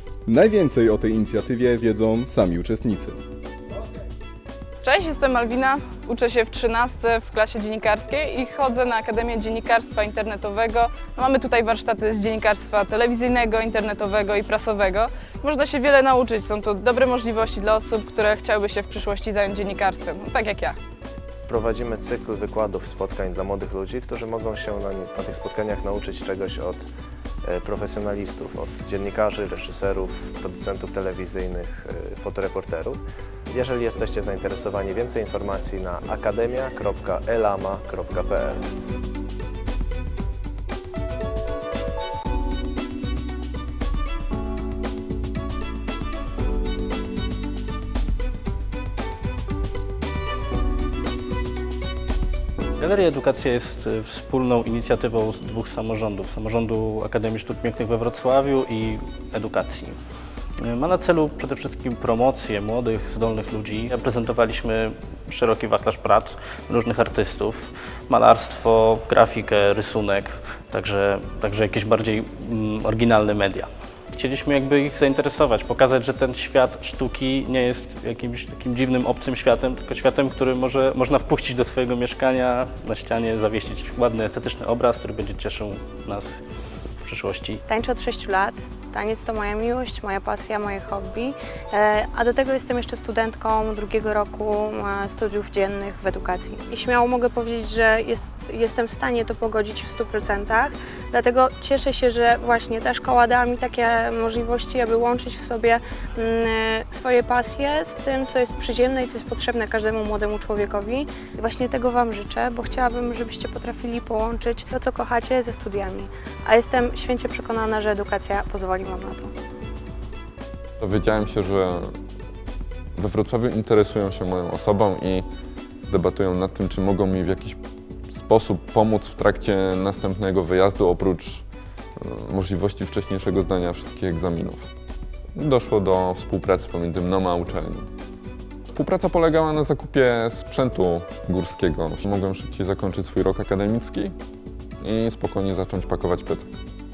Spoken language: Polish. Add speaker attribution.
Speaker 1: Najwięcej o tej inicjatywie wiedzą sami uczestnicy.
Speaker 2: Cześć, jestem Malwina, uczę się w 13 w klasie dziennikarskiej i chodzę na Akademię Dziennikarstwa Internetowego. No, mamy tutaj warsztaty z dziennikarstwa telewizyjnego, internetowego i prasowego. Można się wiele nauczyć, są to dobre możliwości dla osób, które chciałyby się w przyszłości zająć dziennikarstwem, no, tak jak ja.
Speaker 3: Prowadzimy cykl wykładów, spotkań dla młodych ludzi, którzy mogą się na, na tych spotkaniach nauczyć czegoś od profesjonalistów, od dziennikarzy, reżyserów, producentów telewizyjnych, e, fotoreporterów. Jeżeli jesteście zainteresowani, więcej informacji na akademia.elama.pl.
Speaker 4: Galeria Edukacja jest y, wspólną inicjatywą dwóch samorządów. Samorządu Akademii Sztuk Pięknych we Wrocławiu i edukacji. Y, Ma na celu przede wszystkim promocję młodych, zdolnych ludzi. Prezentowaliśmy szeroki wachlarz prac różnych artystów, malarstwo, grafikę, rysunek, także, także jakieś bardziej mm, oryginalne media. Chcieliśmy jakby ich zainteresować, pokazać, że ten świat sztuki nie jest jakimś takim dziwnym, obcym światem, tylko światem, który może, można wpuścić do swojego mieszkania, na ścianie zawiesić ładny, estetyczny obraz, który będzie cieszył nas w przyszłości.
Speaker 5: Tańczę od 6 lat. Taniec to moja miłość, moja pasja, moje hobby. E, A do tego jestem jeszcze studentką drugiego roku e, studiów dziennych w edukacji. I śmiało mogę powiedzieć, że jest, jestem w stanie to pogodzić w 100%. Dlatego cieszę się, że właśnie ta szkoła dała mi takie możliwości, aby łączyć w sobie mm, swoje pasje z tym, co jest przyziemne i co jest potrzebne każdemu młodemu człowiekowi. I właśnie tego Wam życzę, bo chciałabym, żebyście potrafili połączyć to, co kochacie, ze studiami. A jestem święcie przekonana, że edukacja pozwoli Wam na to.
Speaker 6: Dowiedziałem się, że we Wrocławiu interesują się moją osobą i debatują nad tym, czy mogą mi w jakiś sposób pomóc w trakcie następnego wyjazdu, oprócz e, możliwości wcześniejszego zdania wszystkich egzaminów. Doszło do współpracy pomiędzy mną a uczelnią. Współpraca polegała na zakupie sprzętu górskiego. Mogłem szybciej zakończyć swój rok akademicki i spokojnie zacząć pakować plecak.